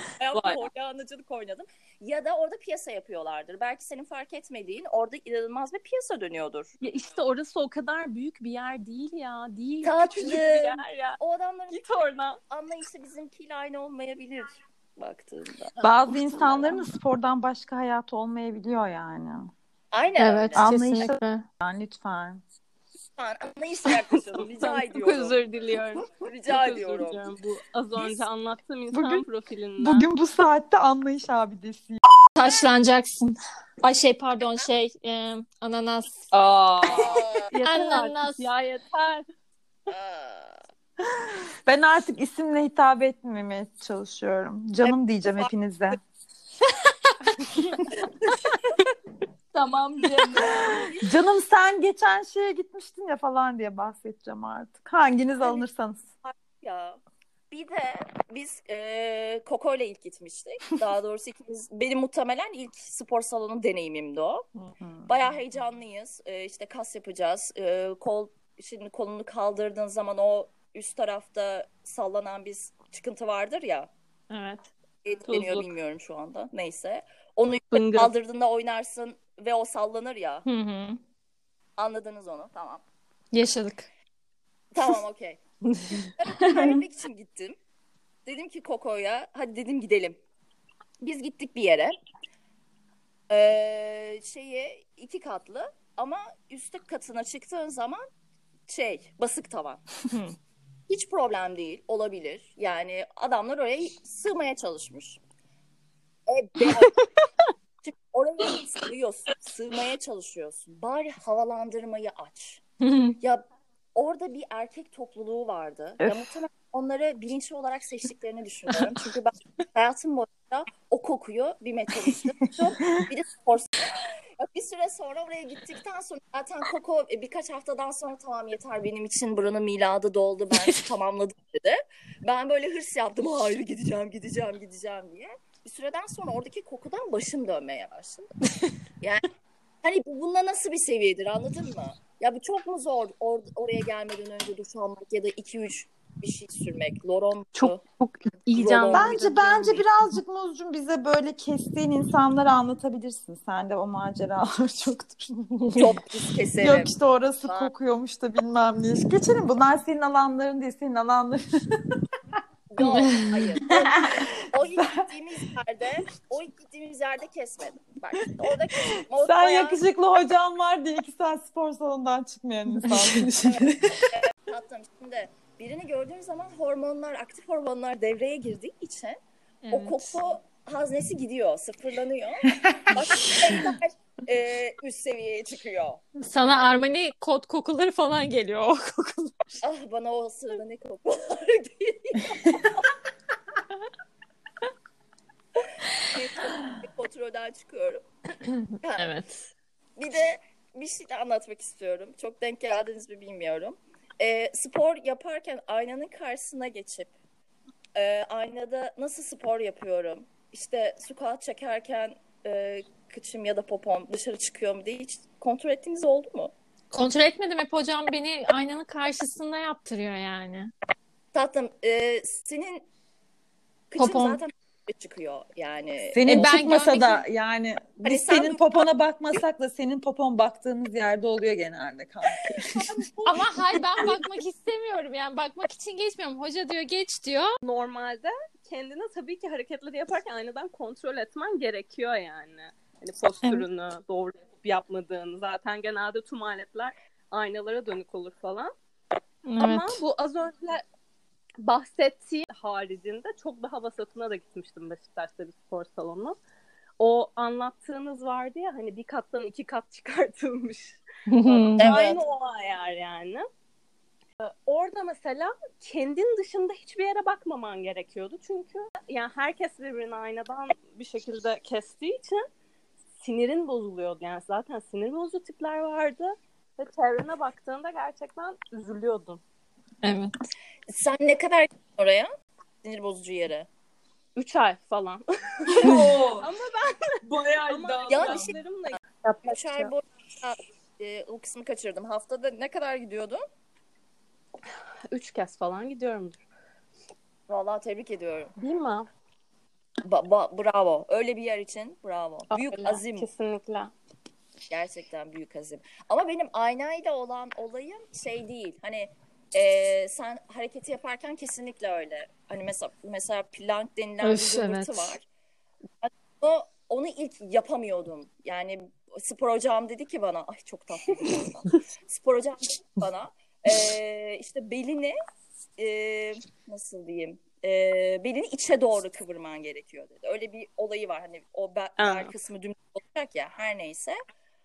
Polyanlıcılık oynadım. Ya da orada piyasa yapıyorlardır. Belki senin fark etmediğin orada inanılmaz bir piyasa dönüyordur. ya işte orası o kadar büyük bir yer değil ya. Değil. Tatlı. Küçücük bir yer ya. O adamların Git oradan. anlayışı bizimkiyle aynı olmayabilir baktığında. Bazı insanların da spordan başka hayatı olmayabiliyor yani. Aynen Evet öyle. Anlayışlı- kesinlikle. Yani lütfen. Lütfen Anlayışla yaklaşalım. Rica Çok ediyorum. özür diliyorum. Rica Çok özür ediyorum. diliyorum. Bu az önce anlattığım insan Bugün- profilinden. Bugün bu saatte anlayış abidesi. Taşlanacaksın. Ay şey pardon şey e, ananas. Aa. Yeter Ananas. ya yeter. Ben artık isimle hitap etmemeye çalışıyorum. Canım diyeceğim hepinize. Tamam canım. Canım sen geçen şeye gitmiştin ya falan diye bahsedeceğim artık. Hanginiz alınırsanız. ya. Bir de biz e, Koko ile ilk gitmiştik. Daha doğrusu ikimiz, benim muhtemelen ilk spor salonu deneyimimdi o. Bayağı heyecanlıyız. E, işte kas yapacağız. E, kol şimdi kolunu kaldırdığın zaman o üst tarafta sallanan bir çıkıntı vardır ya. Evet. Tuzluk. bilmiyorum şu anda. Neyse. Onu kaldırdığında oynarsın ve o sallanır ya. Hı hı. Anladınız onu. Tamam. Yaşadık. Tamam okey. Ben öğrenmek için gittim. Dedim ki Koko'ya hadi dedim gidelim. Biz gittik bir yere. Ee, şeye iki katlı ama üstte katına çıktığın zaman şey basık tavan. Hiç problem değil olabilir. Yani adamlar oraya sığmaya çalışmış. E, be- Şimdi oraya sığıyorsun, sığmaya çalışıyorsun. Bari havalandırmayı aç. Ya orada bir erkek topluluğu vardı. Ya muhtemelen onları bilinçli olarak seçtiklerini düşünüyorum. Çünkü ben hayatım boyunca o kokuyu bir metrobüste. Bir de spor bir süre sonra oraya gittikten sonra zaten Koko birkaç haftadan sonra tamam yeter benim için buranın miladı doldu ben tamamladım dedi. Ben böyle hırs yaptım hayır gideceğim gideceğim gideceğim diye. Bir süreden sonra oradaki kokudan başım dönmeye başladı. Yani hani bu bununla nasıl bir seviyedir anladın mı? Ya bu çok mu zor or- oraya gelmeden önce duş almak ya da 2-3 bir şey sürmek. Loron Çok çok İyi canlı. Bence bence birazcık Muzcum bize böyle kestiğin insanları anlatabilirsin. Sen de o maceralar çoktur. çok pis keserim. Yok işte orası Ben- kokuyormuş da bilmem ne. Geçelim bunlar senin alanların değil senin alanların. Yok hayır. O gittiğimiz yerde, o gittiğimiz yerde kesmedim. Bak orada kesmedim. Orada Sen bayağı yakışıklı hocan var diye iki saat spor salonundan çıkmayan insansın. tatlım. Şimdi birini gördüğün zaman hormonlar, aktif hormonlar devreye girdiği için o koku haznesi gidiyor, sıfırlanıyor. Başka e, üst seviyeye çıkıyor. Sana Armani kod kokuları falan geliyor o kokular. Ah bana o sırada ne kokular geliyor. Kontrolden çıkıyorum. Evet. Bir de bir şey de anlatmak istiyorum. Çok denk geldiniz mi bilmiyorum. Ee, spor yaparken aynanın karşısına geçip e, aynada nasıl spor yapıyorum? İşte squat çekerken e, kıçım ya da popom dışarı çıkıyor mu diye hiç kontrol ettiğiniz oldu mu? Kontrol etmedim hep hocam beni aynanın karşısında yaptırıyor yani. Tatlım e, senin kıçın Popom. zaten çıkıyor yani. Senin E, ben çıkmasa görmek da yani Hani biz sen senin popona bakmasak da senin popon baktığımız yerde oluyor genelde kanka. Ama hayır ben bakmak istemiyorum yani bakmak için geçmiyorum. Hoca diyor geç diyor. Normalde kendine tabii ki hareketleri yaparken aynadan kontrol etmen gerekiyor yani. Hani postürünü doğru yapıp yapmadığını zaten genelde tüm aletler aynalara dönük olur falan. Ama Evet. bu az önce bahsettiğim haricinde çok daha vasatına da gitmiştim Beşiktaş'ta bir spor salonu. O anlattığınız vardı ya hani bir kattan iki kat çıkartılmış. Evet. Aynı o ayar yani. Ee, Orada mesela kendin dışında hiçbir yere bakmaman gerekiyordu. Çünkü yani herkes birbirini aynadan bir şekilde kestiği için sinirin bozuluyordu. Yani zaten sinir bozucu tipler vardı. Ve çevrene baktığında gerçekten üzülüyordun. Evet. Sen ne kadar oraya? Sinir bozucu yere. Üç ay falan. Oo, Ama ben bayağı ama iddialı. Ya bir şey- Üç ay boyunca e, o kısmı kaçırdım. Haftada ne kadar gidiyordun? Üç kez falan gidiyorum. Vallahi tebrik ediyorum. Değil mi? Ba- ba- bravo. Öyle bir yer için bravo. Büyük Öyle, azim. Kesinlikle. Gerçekten büyük azim. Ama benim aynayla olan olayım şey değil. Hani e, sen hareketi yaparken kesinlikle öyle. Hani mesela mesela plank denilen Öf, bir evet. var. Ben onu, onu ilk yapamıyordum. Yani spor hocam dedi ki bana, ay çok tatlı. Spor hocam dedi bana, e, işte belini e, nasıl diyeyim, e, belini içe doğru kıvırman gerekiyor dedi. Öyle bir olayı var. Hani o be- Aa. bel kısmı dümdüz olacak ya her neyse.